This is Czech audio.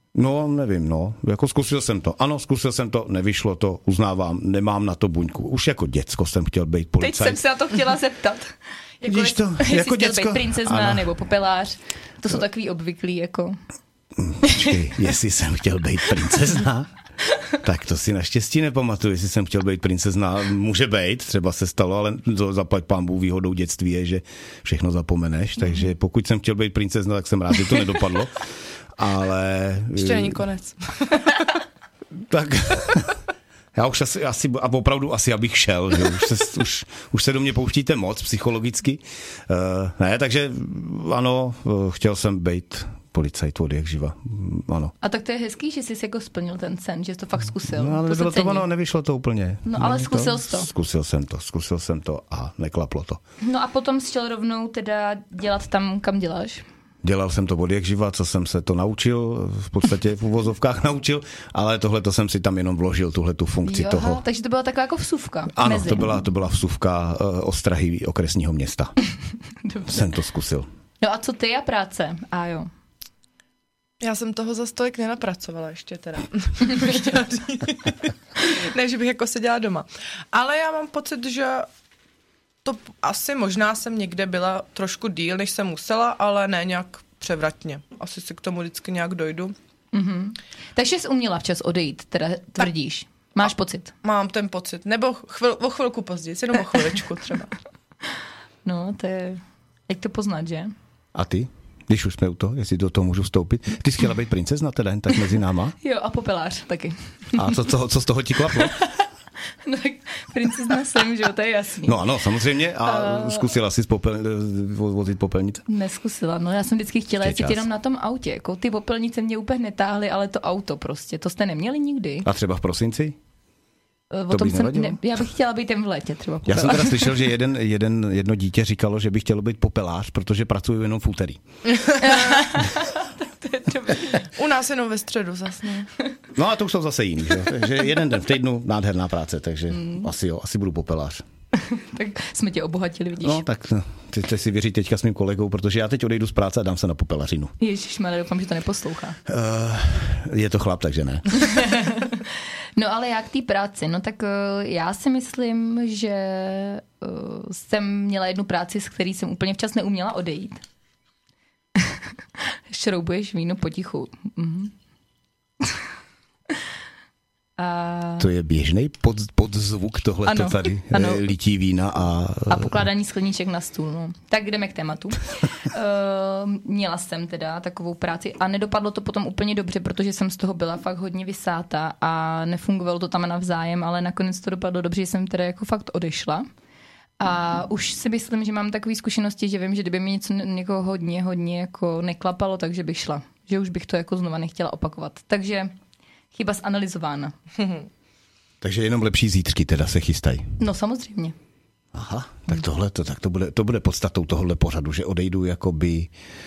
No, nevím, no. Jako zkusil jsem to. Ano, zkusil jsem to, nevyšlo to, uznávám, nemám na to buňku. Už jako děcko jsem chtěl být Teď policajt. jsem se na to chtěla zeptat. Jako, Vidíš to, jestli jako chtěl děcko. být princezna Ano. nebo popelář. To jsou takový obvyklý, jako... Počkej, jestli jsem chtěl být princezna, tak to si naštěstí nepamatuju, jestli jsem chtěl být princezna. Může být, třeba se stalo, ale to zaplať pán Bůh výhodou dětství je, že všechno zapomeneš, takže pokud jsem chtěl být princezna, tak jsem rád, že to nedopadlo. Ale... Ještě eh, není konec. Tak já už asi, asi a opravdu asi abych šel, že už se, už, už se do mě pouštíte moc psychologicky. Uh, ne, takže ano, eh, chtěl jsem být policajt od jak živa. Mm, Ano. A tak to je hezký, že jsi si jako splnil ten sen, že jsi to fakt zkusil. No, ale to se bylo to cení. ono, nevyšlo to úplně. No, ale Ne, zkusil jsi to. Zkusil jsem to, zkusil jsem to a neklaplo to. no a potom jsi šel rovnou teda dělat tam, kam děláš. Dělal jsem to od jak živa, co jsem se to naučil, v podstatě v uvozovkách naučil, ale tohle to jsem si tam jenom vložil, tuhle tu funkci Jo, toho. aha, takže to byla taková jako vsuvka. Ano, mezi. to byla, to byla vsuvka uh, ostrahy okresního města. Dobře. Jsem to zkusil. No a co ty a práce? A jo. Já jsem toho za stolik nenapracovala ještě teda. Bych chtěla říct. ne, že bych jako seděla doma. Ale já mám pocit, že to p- asi možná jsem někde byla trošku díl, než jsem musela, ale ne nějak převratně. Asi si k tomu vždycky nějak dojdu. Takže jsi uměla včas odejít, teda tvrdíš. Máš pocit. Mám ten pocit. Nebo chvil, o chvilku později, jenom o chviličku třeba. No, to je... Jak to poznat, že? A ty? Když už jsme u toho, jestli do toho můžu vstoupit. Ty jsi chtěla být princezna teda, jen tak mezi náma? Jo, a popelář taky. A co, co, co z toho ti klaplo? No tak princezna jsem, že jo, to je jasný. No ano, samozřejmě. Eh, A zkusila jsi popel, eh, vo- vozit popelnice? Neskusila, no já jsem vždycky chtěla Ještě jezdit čas. jenom na tom autě, jako ty popelnice mě úplně netáhly, ale to auto prostě, to jste neměli nikdy. A třeba v prosinci? Eh, to by jsem, nevadilo. já bych chtěla být jen v létě třeba Já jsem popela- teda slyšel, že jeden, jeden, jedno dítě říkalo, že by chtělo být popelář, protože pracuju jenom v úterý. U nás jenom ve středu zasně. No a to už jsou zase jiný, že? Takže jeden den v týdnu, nádherná práce, takže asi jo, asi budu popelář. tak jsme tě obohatili, vidíš. No No. tak ty, ty si věří teďka s mým kolegou, protože já teď odejdu z práce a dám se na popelařinu. Ježíš, doufám, že to neposlouchá. Je to chlap, takže ne. No ale já k té práci, no tak eh, já si myslím, že eh, jsem měla jednu práci, z který jsem úplně včas neuměla odejít. Šroubuješ víno potichu. Mhm. To je běžný pod, podzvuk tohle Ano, tady, ano. ano. lití vína a, A pokládání skleniček na stůl. No. Tak jdeme k tématu. Eh, Měla jsem teda takovou práci a nedopadlo to potom úplně dobře, protože jsem z toho byla fakt hodně vysátá a nefungovalo to tam navzájem, ale nakonec to dopadlo dobře, že jsem teda jako fakt odešla. A už si myslím, že mám takové zkušenosti, že vím, že kdyby mi něco ne- někoho hodně, hodně jako neklapalo, takže bych šla. Že už bych to jako znova nechtěla opakovat. Takže chyba zanalizována. takže jenom lepší zítřky teda se chystají. No samozřejmě. Aha, tak tohle, to, tak to bude, to bude podstatou tohohle pořadu, že odejdu jakoby